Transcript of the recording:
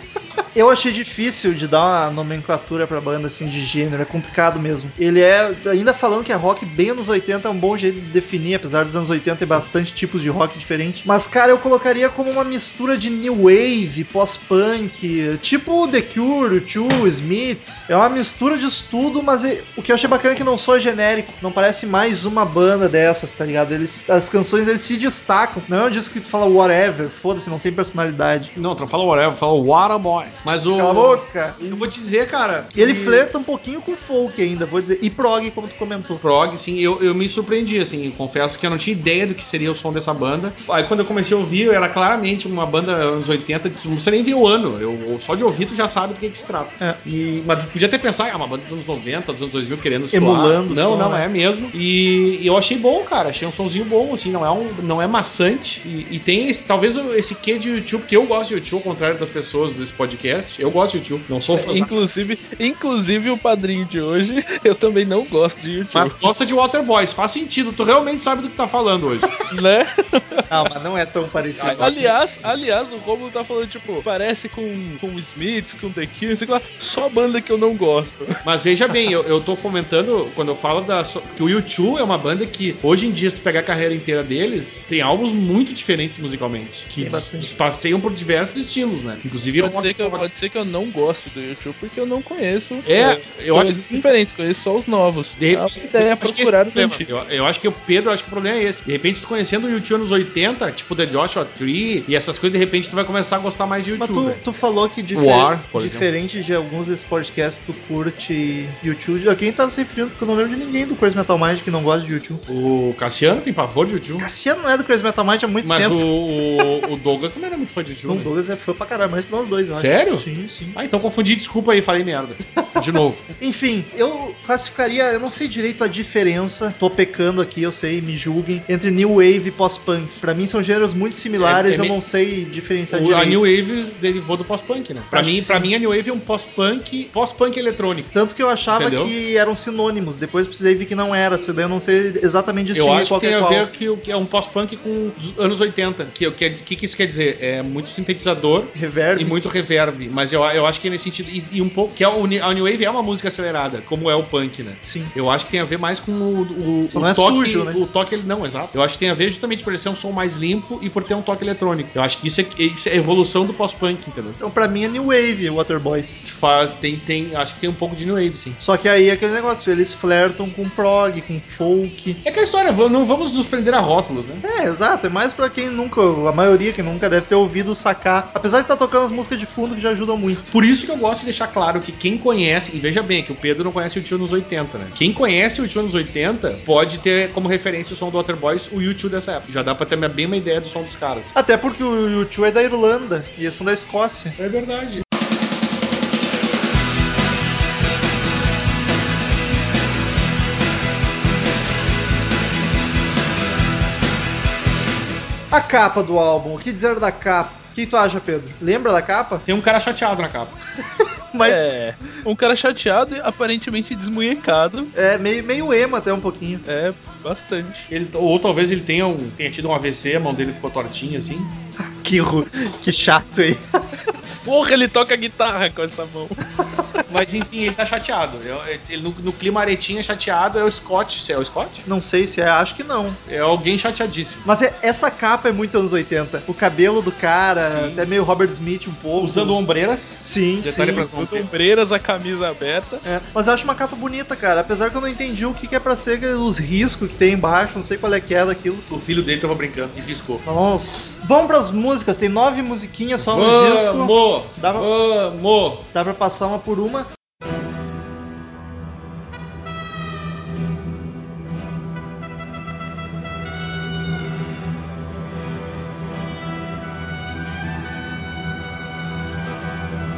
Eu achei difícil de dar uma nomenclatura pra banda assim de gênero, é complicado mesmo. Ele é, ainda falando que é rock bem anos 80, é um bom jeito de definir, apesar dos anos 80 ter bastante tipos de rock diferente. Mas, cara, eu colocaria como uma mistura de new wave, pós-punk, tipo The Cure, o Two, Smiths. É uma mistura disso tudo, mas é- o que eu achei bacana é que não só é genérico, não parece mais uma banda dessas, tá ligado? Eles, as canções eles se destacam, não é um disco que tu fala whatever, foda-se, não tem personalidade. Não, tu não fala whatever, fala what a boy. Mas o. Cala a boca! Eu vou te dizer, cara. E ele que- flerta um pouquinho com folk ainda, vou dizer. E prog, como tu comentou. prog, assim, eu, eu me surpreendi, assim, confesso que eu não tinha ideia do que seria o som dessa banda. Aí quando eu comecei a ouvir, era claramente uma banda anos 80, que tu não precisa nem ver o ano, eu, só de ouvir tu já sabe do que, que se trata. É. E, mas tu podia até pensar, ah, uma banda dos anos 90, dos anos 2000, querendo Emulando Não, o som, não, né? é mesmo. E, e eu achei bom, cara, achei um sonzinho bom, assim, não é, um, não é maçante. E, e tem esse, talvez esse quê de YouTube, que eu gosto de YouTube, ao contrário das pessoas desse podcast, eu gosto de YouTube, não É, sou fã. Inclusive, inclusive o padrinho de hoje, eu também não gosto de YouTube, Mas gosta de Waterboys, faz sentido, tu realmente sabe do que tá falando hoje. né? Ah, mas não é tão parecido. Aliás, aliás, o Romulo tá falando, tipo, parece com, com o Smith, com The Cure, sei lá, só banda que eu não gosto. Mas veja bem, eu, eu tô fomentando quando eu falo da. so- que o U2 é uma banda que, hoje em dia, se tu pegar a carreira inteira deles, tem álbuns muito diferentes musicalmente. Que Tem bastante. passeiam por diversos estilos, né? Inclusive, Pode eu- ser, que eu, pode ser que eu não gosto do YouTube porque eu não conheço. É, eu acho coisas que. diferentes, conheço só os novos. De a repente, ideia é eu acho que procurar esse é o os antigos. problema. eu, eu acho que o Pedro, eu acho que o problema é esse. De repente, tu conhecendo o YouTube nos 80, tipo The Joshua Tree e essas coisas, de repente tu vai começar a gostar mais de Mas YouTube. tu, velho. tu falou que difer- War, por diferente de alguns desses podcasts, tu curte YouTube. Quem tá se referindo? Porque eu não lembro de ninguém do Crazy Metal Mind que não gosta de YouTube. O Cassiano tem pavor de YouTube. Cassiano não é do Crazy Metal Mind há muito Mas o, tempo. o- o Douglas também era muito fã de Não, YouTube. o né? Douglas é fã pra caralho, mas nós dois, eu acho. Sério? Sim, sim. Ah, então confundi, desculpa aí, falei merda. De novo. Enfim, eu classificaria, eu não sei direito a diferença, tô pecando aqui, eu sei, me julguem, entre New Wave e pós-punk. Pra mim são gêneros muito similares, É- é eu me- não sei diferenciar O- direito. a New Wave derivou do pós-punk, né? é Pra Acho mim, que pra sim. mim, a New Wave é um pós-punk, pós-punk eletrônico. Tanto que eu achava Entendeu? que eram sinônimos, depois precisei ver que não era, isso daí eu não sei exatamente Eu distinguir acho qual que que é tem a qual. ver que, o- que é um pós-punk com os anos 80. Que o que, que, que isso quer dizer? É muito sintetizador Reverb. e muito reverb. Mas eu, eu acho que é nesse sentido. E, e um pouco. Que a, Uni- a New Wave é uma música acelerada, como é o punk, né? Sim. Eu acho que tem a ver mais com o, o, Só o não é toque. sujo, né? O toque ele não, exato. Eu acho que tem a ver justamente por ele ser um som mais limpo e por ter um toque eletrônico. Eu acho que isso é, isso é a evolução do pós-punk, entendeu? Então pra mim é New Wave, Waterboys. Faz, tem, tem, acho que tem um pouco de New Wave, sim. Só que aí é aquele negócio, eles flertam com prog, com folk. É que a história, v- não vamos nos prender a rótulos, né? É, exato, é mais pra quem nunca, a maioria que nunca deve ter ouvido sacar. Apesar de estar tocando as músicas de fundo que já ajudam muito. Por isso que eu gosto de deixar claro que quem conhece, e veja bem que o Pedro não conhece o tio nos 80, né? Quem conhece o tio nos 80 pode ter como referência o som do Waterboys, o YouTube dessa época. Já dá pra ter uma- bem uma ideia do som dos caras. Até porque o U2 é da Irlanda e eles são da Escócia. É verdade. A capa do álbum, o que dizer da capa? O que tu acha, Pedro? Lembra da capa? Tem um cara chateado na capa. Mas é, É, um cara chateado e aparentemente desmunhecado. é meio, meio emo até um pouquinho. É, bastante. Ele, ou talvez ele tenha, um- tenha tido um AVC, a mão dele ficou tortinha assim. Que, ru- que chato aí. Porra, ele toca guitarra com essa mão. Mas enfim, ele tá chateado. Eu- Ele, no, no clima aretinha chateado é o Scott. É o Scott? Não sei se é, acho que não. É alguém chateadíssimo. Mas é- essa capa é muito anos 80. O cabelo do cara, Sim. até meio Robert Smith um pouco. Usando ombreiras. Sim, Detalhe sim. pra- As ombreiras, a camisa aberta. É, mas eu acho uma capa bonita, cara. Apesar que eu não entendi o que, que é pra ser os riscos que tem embaixo, não sei qual é que é daquilo. O filho dele tava brincando e riscou. Nossa. Vamos pras músicas, tem nove musiquinhas só no disco. Vamos! Dá pra- um Vamos! Dá pra passar uma por uma.